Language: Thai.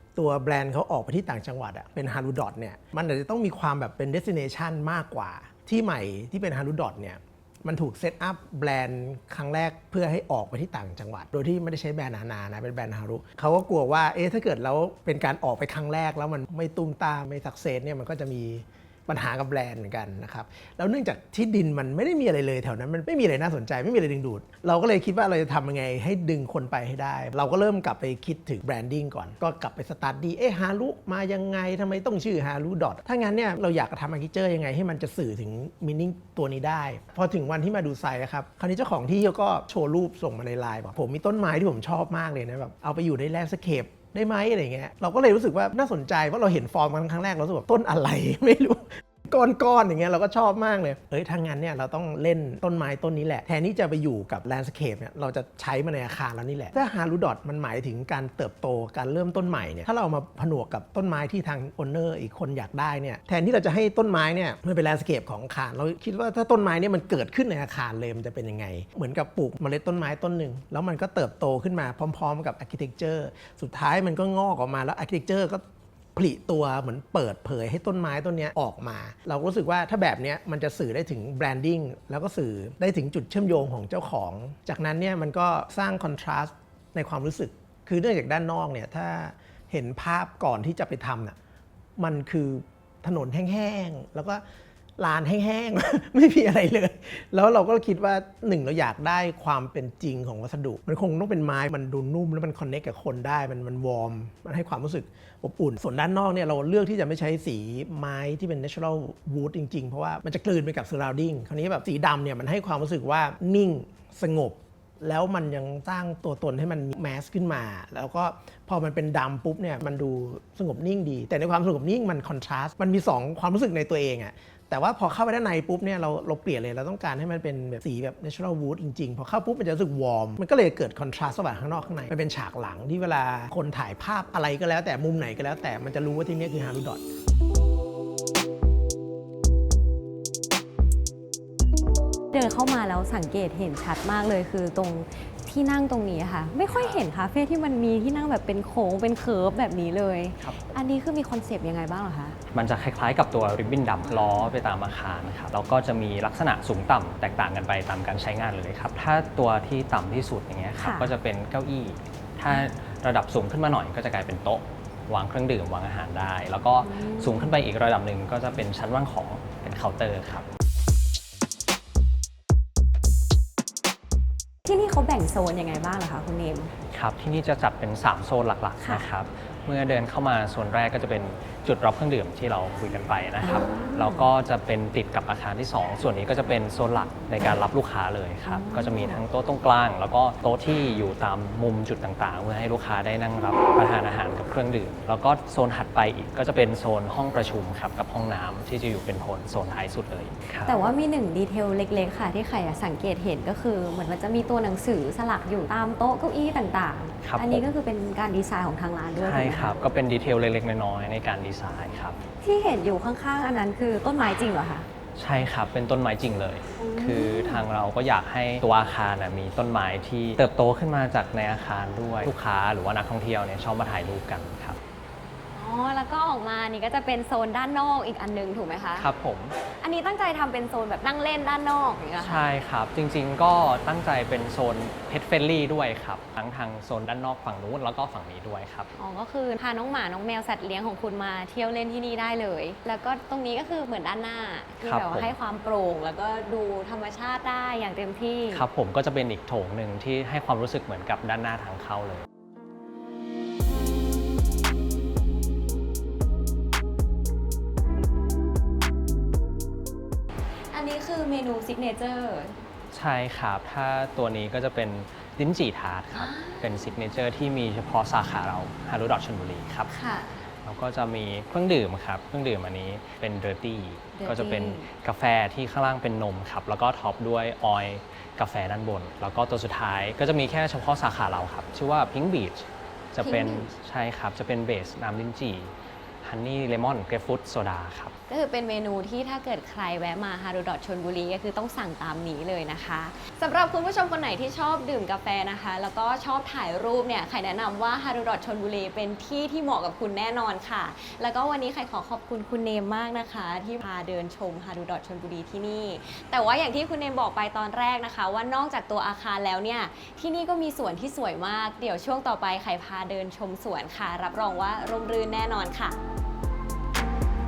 ตัวแบรนด์เขาออกไปที่ต่างจังหวัดอะเป็นฮารูดอทเนี่ยมันอาจจะต้องมีความแบบเป็นเดส i เนชันมากกว่า ที่ใหม่ที่เป็นฮารูดอทเนี่ยมันถูกเซตอัพแบรนด์ครั้งแรกเพื่อให้ออกไปที่ต่างจังหวัด โดยที่ไม่ได้ใช้แบรนด์นานานะเป็นแบรนด์ฮารุเขาก็กลัวว่าเอ๊ะถ้าเกิดแล้วเป็นการออกไปครั้งแรกแล้วมันไม่ตุ้มตาไม่สักเซสเนี่ยมันก็จะมี ปัญหากับแบรนด์เหมือนกันนะครับแล้วเนื่องจากที่ดินมันไม่ได้มีอะไรเลยแถวนั้นมันไม่มีอะไรน่าสนใจไม่มีอะไรดึงดูด เราก็เลยคิดว่าเราจะทำยังไงให้ดึงคนไปให้ได้ เราก็เริ่มกลับไปคิดถึงแบรนดิ้งก่อน ก็กลับไปสตาร์ทดีเอ๊ะฮารุมายังไงทำไมต้องชื่อฮารุดอทถ้างั้นเนี่ยเราอยากจะทำอาร์คิเจอร์ยังไงให้มันจะสื่อถึงมินิ่งตัวนี้ได้ พอถึงวันที่มาดูไซต์อะครับคราวนี้เจ้าของที่ก็โชว์รูปส่งมาในไลน์บอกผมมีต้นไม้ที่ผมชอบมากเลยนะแบบเอาไปอยู่ในแลนด์สเคป ได้ไหมอะไรเงี้ยเราก็เลยรู้สึกว่าน่าสนใจเพราะเราเห็นฟอร์มกันครั้งแรกเรารู้สึกว่าต้นอะไรไม่รู้ ก้อนๆอย่างเงี้ยเราก็ชอบมากเลยเอ้ยถ้างั้นเนี่ยเราต้องเล่นต้นไม้ต้นนี้แหละ แทนที่จะไปอยู่กับแลนด์สเคปเนี่ยเราจะใช้มันในอาคารแล้วนี่แหละ ถ้าฮารูดอทมันหมายถึงการเติบโตการเริ่มต้นใหม่เนี่ยถ้าเรามาผนวกกับต้นไม้ที่ทางโอนเนอร์อีกคนอยากได้เนี่ยแทนที่เราจะให้ต้นไม้เนี่ยมันเป็นแลนด์สเคปของอาคารเราคิดว่าถ้าต้นไม้เนี่ยมันเกิดขึ้นในอาคารเลยมันจะเป็นยังไง เหมือนกับปลูกเมล็ดต้นไม้ต้นหนึ่งแล้วมันก็เติบโตขึ้นมาพร้อม ๆ กับอาร์เคเต็กเจอร์สุดท้ายมันก็งอกออกมาแล้วอาร์เคเต็กเจอร์ก็ ผลิตัวเหมือนเปิดเผยให้ต้นไม้ต้นนี้ออกมา เรารู้สึกว่าถ้าแบบนี้มันจะสื่อได้ถึงแบรนดิ้งแล้วก็สื่อได้ถึงจุดเชื่อมโยงของเจ้าของ จากนั้นเนี่ยมันก็สร้างคอนทราสต์ในความรู้สึก คือเนื่องจากด้านนอกเนี่ยถ้าเห็นภาพก่อนที่จะไปทำน่ะมันคือถนนแห้งๆแล้วก็ ลานแห้งๆ ไม่มีอะไรเลย แล้วเราก็คิดว่าหนึ่งเราอยากได้ความเป็นจริงของวัสดุ มันคงต้องเป็นไม้มันดูนุ่มแล้วมันคอนเนคกับคนได้ มันมันวอร์มมันให้ความรู้สึกอบอุ่น ส่วนด้านนอกเนี่ยเราเลือกที่จะไม่ใช้สีไม้ที่เป็น natural wood จริงๆ เพราะว่ามันจะกลืนไปกับ surrounding คราวนี้แบบสีดำเนี่ยมันให้ความรู้สึกว่านิ่งสงบแล้วมันยังสร้างตัวตนให้มันแมสขึ้นมา แล้วก็พอมันเป็นดำปุ๊บเนี่ยมันดูสงบนิ่งดี แต่ในความสงบนิ่งมันคอนทราสต์มันมี 2 ความรู้สึกในตัวเองอะ แต่ว่าพอเข้าไปด้านในปุ๊บเนี่ยเราเราเปลี่ยนเลยเราต้องการให้มันเป็นแบบสีแบบ natural wood จริงๆ พอเข้าปุ๊บมันจะรู้สึกวอร์มมันก็เลยเกิดคอนทราสต์ระหว่างข้างนอกข้างใน มันเป็นฉากหลังที่เวลาคนถ่ายภาพอะไรก็แล้ว แต่มุมไหนก็แล้ว แต่มันจะรู้ว่าที่นี่คือฮารุดอทเดินเข้ามาแล้วสังเกตเห็นชัดมากเลยคือตรง ที่นั่งตรงนี้ค่ะ ไม่ค่อยเห็นคาเฟ่ที่มันมีที่นั่งแบบเป็นโค้งเป็นเคิร์ฟแบบนี้เลย ครับอันนี้คือมีคอนเซปต์ยังไงบ้างเหรอคะ มันจะคล้ายๆกับตัวริบบิ้นดำล้อไปตามอาคารนะครับแล้วก็จะมีลักษณะสูงต่ำแตกต่างกันไปตามการใช้งานเลยครับ ถ้าตัวที่ต่ำที่สุดอย่างเงี้ยครับค่ะ ก็จะเป็นเก้าอี้ ถ้าระดับสูงขึ้นมาหน่อยก็จะกลายเป็นโต๊ะ วางเครื่องดื่มวางอาหารได้ แล้วก็สูงขึ้นไปอีกระดับหนึ่งก็จะเป็นชั้นวางของเป็นเคาน์เตอร์ครับ ที่นี่เขาแบ่งโซนยังไงบ้างเหรอคะคุณเนมคครับที่นี่จะจัดเป็น 3 โซนหลักๆค่ะ นะครับ เมื่อเดินเข้ามาโซนแรกก็จะเป็น จุดรับเครื่องดื่มที่เราคุยกันไปนะครับแล้วก็จะเป็นติดกับอาคารที่ 2 ส่วนนี้ก็จะเป็นโซนหลักในการรับลูกค้าเลยครับก็จะมีทั้งโต๊ะตรงกลาง แล้วก็โต๊ะที่อยู่ตามมุมจุดต่างๆ เพื่อให้ลูกค้าได้นั่งรับประทานอาหารกับเครื่องดื่ม แล้วก็โซนถัดไปอีกก็จะเป็นโซนห้องประชุมครับกับห้องน้ำที่จะอยู่เป็นโซนโซนท้ายสุดเลยครับ แต่ว่ามีหนึ่งดีเทลเล็กๆ ค่ะ ที่ไข่อะสังเกตเห็นก็คือเหมือนมันจะมีตัวหนังสือสลักอยู่ตามโต๊ะเก้าอี้ต่างครับ ๆ อันนี้ผมก็คือเป็นการดีไซน์ของทางร้านด้วยใช่ถูกไหมะ ครับก็เป็นดีเทลเล็กๆน้อยๆในการดีไซน์ครับ ที่เห็นอยู่ข้างๆ อันนั้นคือต้นไม้จริงเหรอคะ ใช่ครับ เป็นต้นไม้จริงเลยอืมคือทางเราก็อยากให้ตัวอาคารนะมีต้นไม้ที่เติบโตขึ้นมาจากในอาคารด้วยลูกค้าหรือว่านักท่องเที่ยวเนี่ยชอบมาถ่ายรูปกันครับอ๋ อแล้วก็ออกมานี่ก็จะเป็นโซนด้านนอกอีกอันนึงถูกไหมคะครับผมอันนี้ตั้งใจทำเป็นโซนแบบนั่งเล่นด้านนอกอย่างเงี้ยค่ะใช่ครับ จริงๆก็ตั้งใจเป็นโซนเพ t เฟ n ลี่ด้วยครับทั้งทางโซนด้านนอกฝั่งนู้นแล้วก็ฝั่งนี้ด้วยครับอ๋อก็คือพาน้องหมาน้องแมวสัตว์เลี้ยงของคุณมาเที่ยวเล่นที่นี่ได้เลย แล้วก็ตรงนี้ก็คือเหมือนด้านหน้าที่ครับแบบผมว่าให้ความโปร่ง แล้วก็ดูธรรมชาติได้อย่างเต็มที่ครับผมก็จะเป็นอีกโถงหนึ่งที่ให้ความรู้สึกเหมือนกับด้านหน้าทางเข้าเลย นนี้คือเมนูซิกเนเจอร์ ใช่ครับ ถ้าตัวนี้ก็จะเป็นลิ้นจี่ทาร์ตครับเป็นซิกเนเจอร์ที่มีเฉพาะสาขาเราฮารุดอทชลบุรีครับ ค่ะ แล้วก็จะมีเครื่องดื่มครับ เครื่องดื่มอันนี้เป็นเดอร์ตี้ Dirty ก็จะเป็นกาแฟที่ข้างล่างเป็นนมครับ แล้วก็ท็อปด้วยออยล์กาแฟด้านบน แล้วก็ตัวสุดท้ายก็จะมีแค่เฉพาะสาขาเราครับ ชื่อว่า Pink Beach จะเป็น Pink Beach ใช่ครับ จะเป็นเบสน้ำลิ้นจี่ ฮันนี่เลมอนเกรฟฟูดโซดาครับ ก็คือเป็นเมนูที่ถ้าเกิดใครแวะมาฮารุดอทชนบุรีก็คือต้องสั่งตามนี้เลยนะคะสำหรับคุณผู้ชมคนไหนที่ชอบดื่มกาแฟนะคะ แล้วก็ชอบถ่ายรูปเนี่ยใครแนะนำว่าฮารุดอทชนบุรีเป็นที่ที่เหมาะกับคุณแน่นอนค่ะ แล้วก็วันนี้ใครขอขอบคุณคุณเนมมากนะคะ ที่พาเดินชมฮารุดอทชนบุรีที่นี่ แต่ว่าอย่างที่คุณเนมบอกไปตอนแรกนะคะ ว่านอกจากตัวอาคารแล้วเนี่ยที่นี่ก็มีสวนที่สวยมาก เดี๋ยวช่วงต่อไปใครพาเดินชมสวนค่ะ รับรองว่าร่มรื่นแน่นอนค่ะ